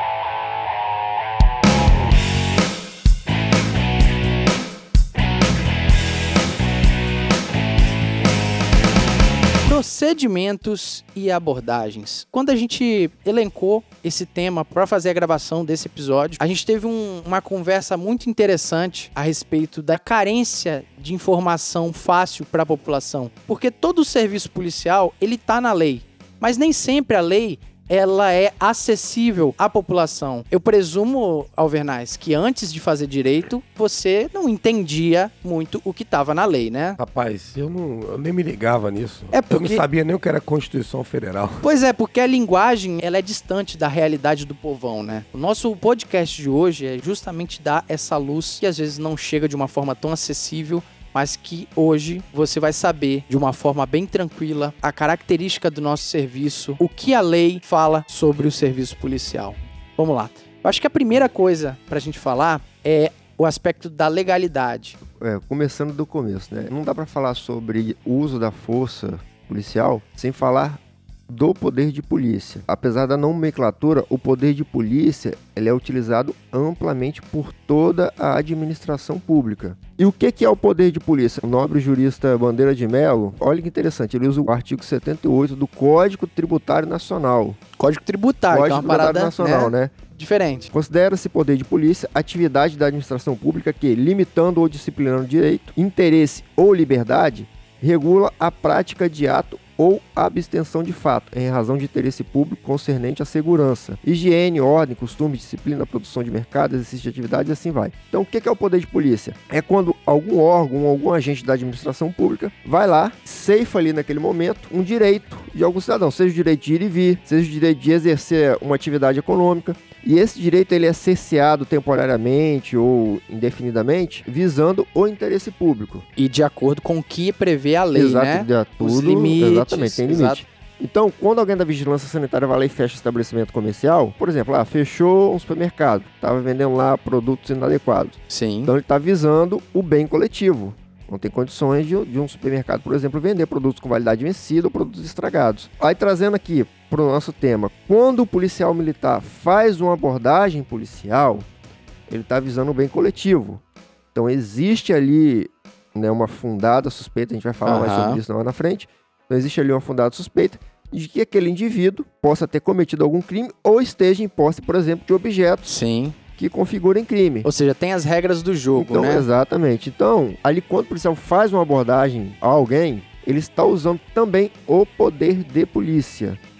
Procedimentos e abordagens. Quando a gente elencou esse tema para fazer a gravação desse episódio, a gente teve um- uma conversa muito interessante a respeito da carência de informação fácil para a população, porque todo o serviço policial ele tá na lei, mas nem sempre a lei ela é acessível à população. Eu presumo, Alvernais, que antes de fazer direito, você não entendia muito o que estava na lei, né? Rapaz, eu, não, eu nem me ligava nisso. É Eu porque- não sabia nem o que era Constituição Federal. Pois é, porque a linguagem ela é distante da realidade do povão, né? O nosso podcast de hoje é justamente dar essa luz que às vezes não chega de uma forma tão acessível, mas que hoje você vai saber de uma forma bem tranquila a característica do nosso serviço, o que a lei fala sobre o serviço policial. Vamos lá. Eu acho que a primeira coisa pra gente falar é o aspecto da legalidade. É, começando do começo, né? Não dá pra falar sobre o uso da força policial sem falar do poder de polícia. Apesar da nomenclatura, o poder de polícia ele é utilizado amplamente por toda a administração pública. E o que é o poder de polícia? O nobre jurista Bandeira de Mello, olha que interessante, ele usa o artigo 78 do Código Tributário Nacional. Código tributário, é Código parada Tributário Nacional, né, né? diferente. Considera-se poder de polícia atividade da administração pública que, limitando ou disciplinando direito, interesse ou liberdade, regula a prática de ato ou abstenção de fato, em razão de interesse público concernente à segurança, higiene, ordem, costume, disciplina, produção de mercado, exercício de atividade e assim vai. Então, o que é o poder de polícia? É quando algum órgão algum agente da administração pública vai lá, ceifa ali naquele momento um direito de algum cidadão, seja o direito de ir e vir, seja o direito de exercer uma atividade econômica, e esse direito ele é cesseado temporariamente ou indefinidamente, visando o interesse público. E de acordo com o que prevê a lei, Exato, né? de tudo, Os limites, Exatamente, tem limite. exato. Então, quando alguém da vigilância sanitária vai lá e fecha estabelecimento comercial, por exemplo, ah, fechou um supermercado, estava vendendo lá produtos inadequados. Sim. Então ele está visando o bem coletivo. Não tem condições de, de um supermercado, por exemplo, vender produtos com validade vencida ou produtos estragados. Aí trazendo aqui para o nosso tema, quando o policial militar faz uma abordagem policial, ele está visando o bem coletivo. Então existe ali né, uma fundada suspeita, a gente vai falar mais Aham. sobre isso lá na frente. Então existe ali uma fundada suspeita de que aquele indivíduo possa ter cometido algum crime ou esteja em posse, por exemplo, de objetos Sim. Que configurem crime. Ou seja, tem as regras do jogo, Então, né? Exatamente. Então, ali quando o policial faz uma abordagem a alguém, ele está usando também o poder de polícia.